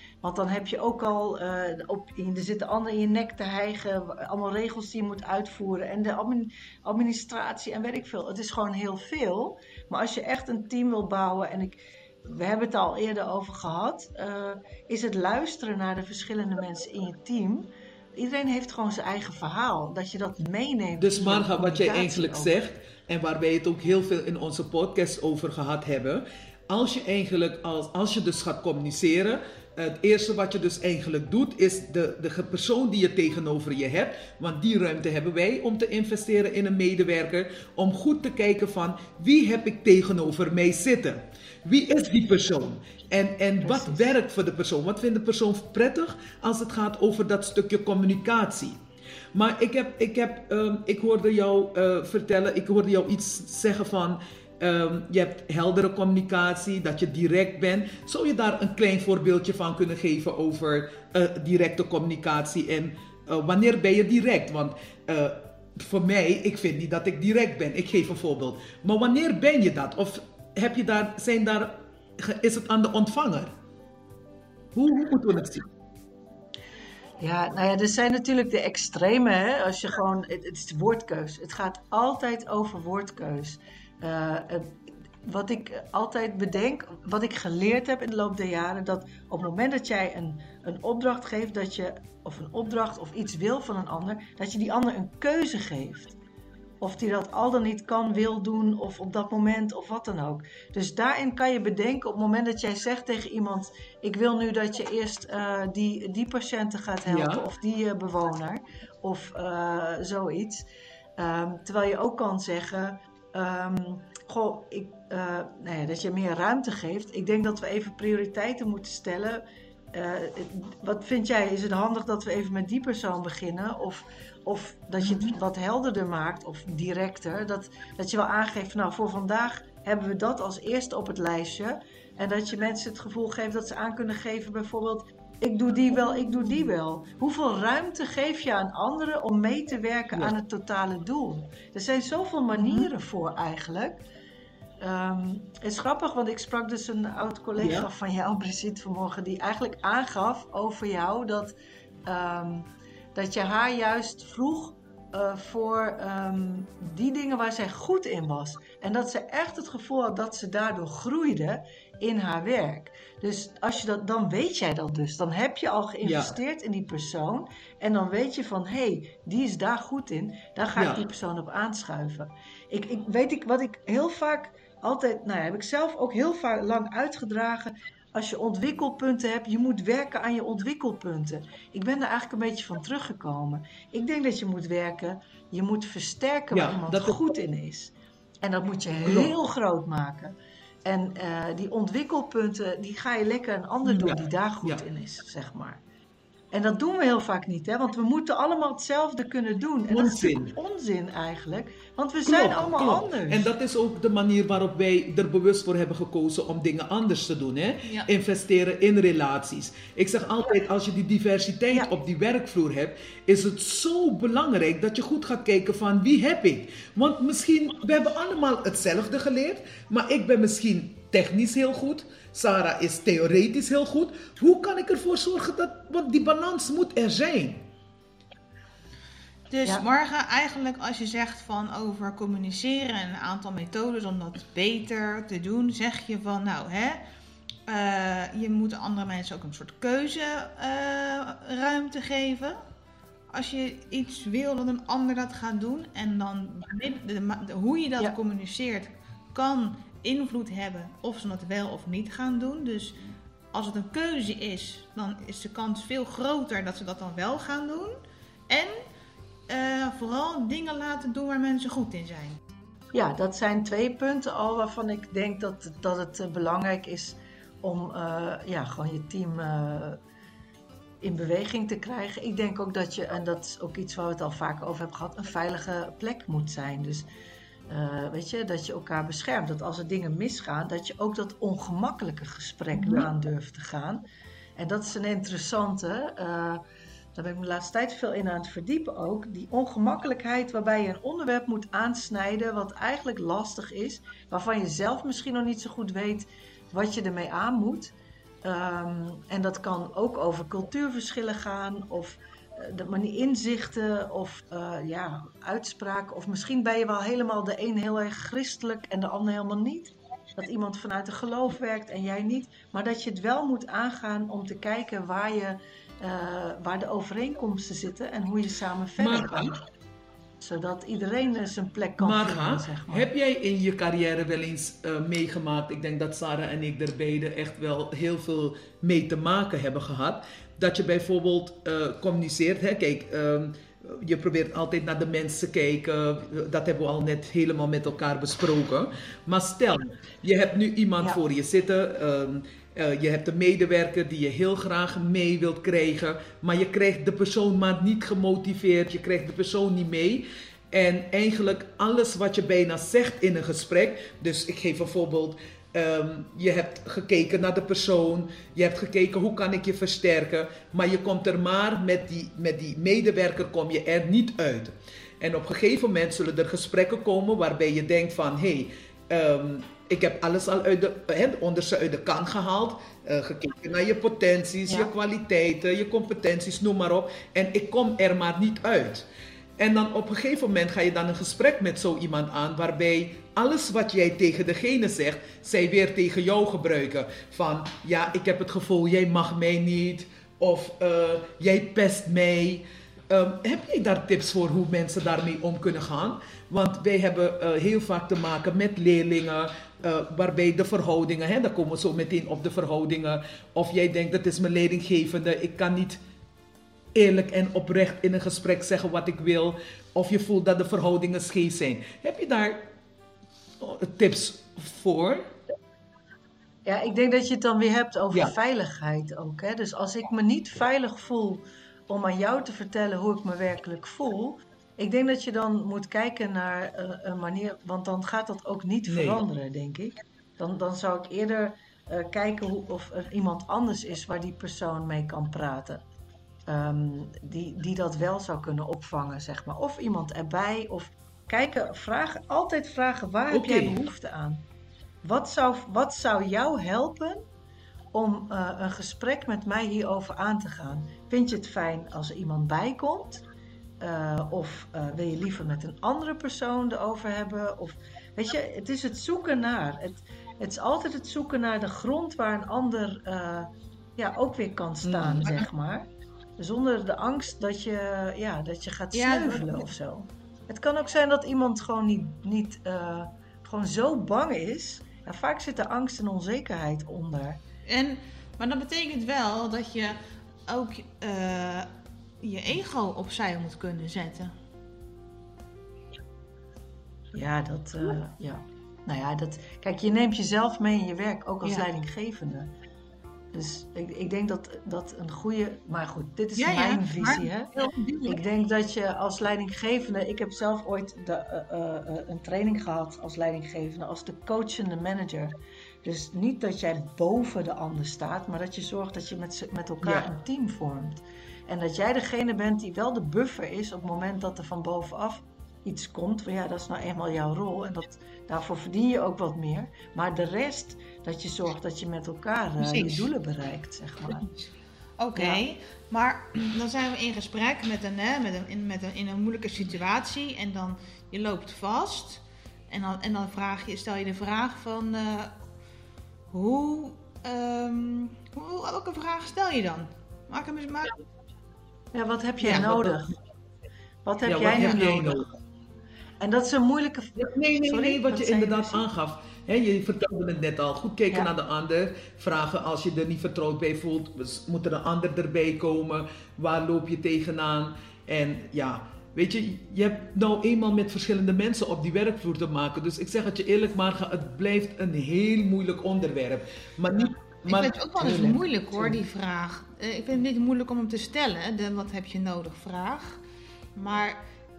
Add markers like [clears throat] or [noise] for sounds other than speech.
Want dan heb je ook al, eh, op, er zitten anderen in je nek te hijgen. Allemaal regels die je moet uitvoeren. En de admin- administratie en weet ik veel. Het is gewoon heel veel. Maar als je echt een team wil bouwen. En ik, we hebben het al eerder over gehad. eh, is het luisteren naar de verschillende mensen in je team. Iedereen heeft gewoon zijn eigen verhaal. Dat je dat meeneemt. Dus Marga, wat jij eigenlijk zegt, en waar wij het ook heel veel in onze podcast over gehad hebben. Als je eigenlijk, als, als je dus gaat communiceren, het eerste wat je dus eigenlijk doet, is de, de persoon die je tegenover je hebt. Want die ruimte hebben wij om te investeren in een medewerker. Om goed te kijken van wie heb ik tegenover mij zitten. Wie is die persoon? En, en wat werkt voor de persoon? Wat vindt de persoon prettig als het gaat over dat stukje communicatie? Maar ik, heb, ik, heb, ehm, ik hoorde jou eh, vertellen, ik hoorde jou iets zeggen van. Ehm, je hebt heldere communicatie, dat je direct bent. Zou je daar een klein voorbeeldje van kunnen geven over eh, directe communicatie en eh, wanneer ben je direct? Want eh, voor mij, ik vind niet dat ik direct ben. Ik geef een voorbeeld. Maar wanneer ben je dat? Of heb je daar, zijn daar, is het aan de ontvanger? Hoe, hoe moeten we het zien? Ja, nou ja, er zijn natuurlijk de extreme. Hè? Als je gewoon, het, het is woordkeus. Het gaat altijd over woordkeus. Eh, wat ik altijd bedenk, wat ik geleerd heb in de loop der jaren, dat op het moment dat jij een, een opdracht geeft, dat je, of een opdracht of iets wil van een ander, dat je die ander een keuze geeft. Of die dat al dan niet kan, wil doen, of op dat moment, of wat dan ook. Dus daarin kan je bedenken, op het moment dat jij zegt tegen iemand: Ik wil nu dat je eerst eh, die, die patiënten gaat helpen, Ja. of die eh, bewoner, of zoiets. Ehm, terwijl je ook kan zeggen: Goh, ik, eh, nou ja, dat je meer ruimte geeft. Ik denk dat we even prioriteiten moeten stellen. Eh, wat vind jij? Is het handig dat we even met die persoon beginnen? Of, of dat je het wat helderder maakt of directer. Dat, dat je wel aangeeft, nou voor vandaag hebben we dat als eerste op het lijstje. En dat je mensen het gevoel geeft dat ze aan kunnen geven, bijvoorbeeld, ik doe die wel, ik doe die wel. Hoeveel ruimte geef je aan anderen om mee te werken Ja. aan het totale doel? Er zijn zoveel manieren voor eigenlijk. Ehm, het is grappig, want ik sprak dus een oud collega Ja. van jou, [laughs] Brigitte, vanmorgen, die eigenlijk aangaf over jou dat, ehm, dat je haar juist vroeg eh, voor ehm, die dingen waar zij goed in was. En dat ze echt het gevoel had dat ze daardoor groeide in haar werk. Dus als je dat, dan weet jij dat dus. Dan heb je al geïnvesteerd in die persoon. En dan weet je van, hé, hey, die is daar goed in. Daar ga Ja. ik die persoon op aanschuiven. Ik, ik weet ik, wat ik heel vaak altijd, nou ja, heb ik zelf ook heel vaak lang uitgedragen. Als je ontwikkelpunten hebt, je moet werken aan je ontwikkelpunten. Ik ben daar eigenlijk een beetje van teruggekomen. Ik denk dat je moet werken, je moet versterken Ja, waar iemand dat goed in is. En dat moet je heel groot maken. En eh, die ontwikkelpunten, die ga je lekker een ander doen Ja, die daar goed ja. in is, zeg maar. En dat doen we heel vaak niet, hè? want we moeten allemaal hetzelfde kunnen doen. En dat is Onzin. onzin eigenlijk, want we zijn allemaal klopt. anders. En dat is ook de manier waarop wij er bewust voor hebben gekozen om dingen anders te doen. Hè? Ja. Investeren in relaties. Ik zeg altijd, als je die diversiteit Ja. op die werkvloer hebt, is het zo belangrijk dat je goed gaat kijken van wie heb ik. Want misschien, we hebben allemaal hetzelfde geleerd, maar ik ben misschien technisch heel goed. Sarah is theoretisch heel goed. Hoe kan ik ervoor zorgen dat, want die balans moet er zijn. Dus Ja. morgen eigenlijk als je zegt van over communiceren en een aantal methodes om dat beter te doen, zeg je van nou hè, eh, je moet andere mensen ook een soort keuzeruimte geven. Als je iets wil dat een ander dat gaat doen en dan de, de- de- hoe je dat Ja. communiceert kan invloed hebben of ze het wel of niet gaan doen. Dus als het een keuze is, dan is de kans veel groter dat ze dat dan wel gaan doen. En eh, vooral dingen laten doen waar mensen goed in zijn. Ja, dat zijn twee punten al waarvan ik denk dat, dat het eh, belangrijk is om eh, ja, gewoon je team in beweging te krijgen. Ik denk ook dat je, en dat is ook iets waar we het al vaker over hebben gehad, een veilige plek moet zijn. Dus eh, weet je, dat je elkaar beschermt. Dat als er dingen misgaan, dat je ook dat ongemakkelijke gesprek Ja. aan durft te gaan. En dat is een interessante. eh, daar ben ik me de laatste tijd veel in aan het verdiepen ook. Die ongemakkelijkheid waarbij je een onderwerp moet aansnijden wat eigenlijk lastig is. Waarvan je zelf misschien nog niet zo goed weet wat je ermee aan moet. Ehm, en dat kan ook over cultuurverschillen gaan of eh, de manier inzichten of eh, ja, uitspraken. Of misschien ben je wel helemaal de een heel erg christelijk en de ander helemaal niet. Dat iemand vanuit een geloof werkt en jij niet. Maar dat je het wel moet aangaan om te kijken waar, je, eh, waar de overeenkomsten zitten en hoe je samen verder Maar- kan. Zodat iedereen zijn plek kan Marga, vinden, zeg maar. heb jij in je carrière wel eens eh, meegemaakt? Ik denk dat Sarah en ik er beide echt wel heel veel mee te maken hebben gehad. Dat je bijvoorbeeld eh, communiceert. Hè? Kijk, ehm, je probeert altijd naar de mensen te kijken. Dat hebben we al net helemaal met elkaar besproken. Maar stel, je hebt nu iemand Ja. voor je zitten. ehm, eh, je hebt een medewerker die je heel graag mee wilt krijgen, maar je krijgt de persoon maar niet gemotiveerd, je krijgt de persoon niet mee. En eigenlijk alles wat je bijna zegt in een gesprek, dus ik geef een voorbeeld, ehm, je hebt gekeken naar de persoon, je hebt gekeken hoe kan ik je versterken, maar je komt er maar met die, met die medewerker kom je er niet uit. En op een gegeven moment zullen er gesprekken komen waarbij je denkt van, hé, hey, Ehm, ik heb alles al uit de, hè, de onderste uit de kan gehaald. eh, gekeken naar je potenties, Ja. je kwaliteiten, je competenties, noem maar op. En ik kom er maar niet uit. En dan op een gegeven moment ga je dan een gesprek met zo iemand aan, waarbij alles wat jij tegen degene zegt, zij weer tegen jou gebruiken. Van ja, ik heb het gevoel, jij mag mij niet. Of eh, jij pest mij. Ehm, heb jij daar tips voor hoe mensen daarmee om kunnen gaan? Want wij hebben eh, heel vaak te maken met leerlingen, eh, waarbij de verhoudingen, hè, dan komen we zo meteen op de verhoudingen. Of jij denkt, dat is mijn leidinggevende, ik kan niet eerlijk en oprecht in een gesprek zeggen wat ik wil. Of je voelt dat de verhoudingen scheef zijn. Heb je daar oh, tips voor? Ja, ik denk dat je het dan weer hebt over Ja. veiligheid ook. Hè? Dus als ik me niet veilig voel om aan jou te vertellen hoe ik me werkelijk voel. Ik denk dat je dan moet kijken naar eh, een manier, want dan gaat dat ook niet Nee. veranderen, denk ik. Dan, dan zou ik eerder eh, kijken hoe, of er iemand anders is waar die persoon mee kan praten. Ehm, die, die dat wel zou kunnen opvangen, zeg maar. Of iemand erbij. Of kijken, vragen, altijd vragen, waar heb jij behoefte aan? Wat zou, wat zou jou helpen om eh, een gesprek met mij hierover aan te gaan? Vind je het fijn als er iemand bij komt? Eh, of eh, wil je liever met een andere persoon erover hebben? Of, weet je, het is het zoeken naar. Het, het is altijd het zoeken naar de grond waar een ander ja, ook weer kan staan, Mm. zeg maar. Zonder de angst dat je, ja, dat je gaat sneuvelen of zo. Het kan ook zijn dat iemand gewoon niet, niet gewoon zo bang is. Ja, vaak zit er angst en onzekerheid onder. En, maar dat betekent wel dat je ook eh, je ego opzij moet kunnen zetten. Ja, dat, eh, ja. Nou ja, dat, kijk, je neemt jezelf mee in je werk, ook als Ja. leidinggevende. Dus ik, ik denk dat dat een goede. Maar goed, dit is Ja, ja, mijn visie. Hè? Ik denk dat je als leidinggevende. Ik heb zelf ooit de, eh, een training gehad als leidinggevende, als de coachende manager. Dus niet dat jij boven de ander staat, maar dat je zorgt dat je met, met elkaar Ja. een team vormt. En dat jij degene bent die wel de buffer is op het moment dat er van bovenaf iets komt. Van ja, dat is nou eenmaal jouw rol en dat, daarvoor verdien je ook wat meer. Maar de rest, dat je zorgt dat je met elkaar eh, je doelen bereikt, zeg maar. Oké, Ja. maar [clears throat] dan zijn we in gesprek met een, hè, met een, in, met een, in een moeilijke situatie en dan je loopt vast. En dan, en dan vraag je, stel je de vraag van eh, hoe, ehm, hoe, welke vraag stel je dan? Maak hem eens maak. Ja, wat heb jij Ja, nodig? Wat heb Ja, jij wat nu heb jij nodig? nodig? En dat is een moeilijke. Ja, Nee, nee, Sorry, nee, wat wat je inderdaad aangaf. Hè, je vertelde het net al. Goed kijken Ja. naar de ander. Vragen als je er niet vertrouwd bij voelt. Moet er een ander erbij komen? Waar loop je tegenaan? En ja, Weet je, je hebt nou eenmaal met verschillende mensen op die werkvloer te maken. Dus ik zeg het je eerlijk, maar het blijft een heel moeilijk onderwerp. Maar niet, ik vind het ook wel eens moeilijk hoor, die vraag. Eh, ik vind het niet moeilijk om hem te stellen, de wat heb je nodig vraag. Maar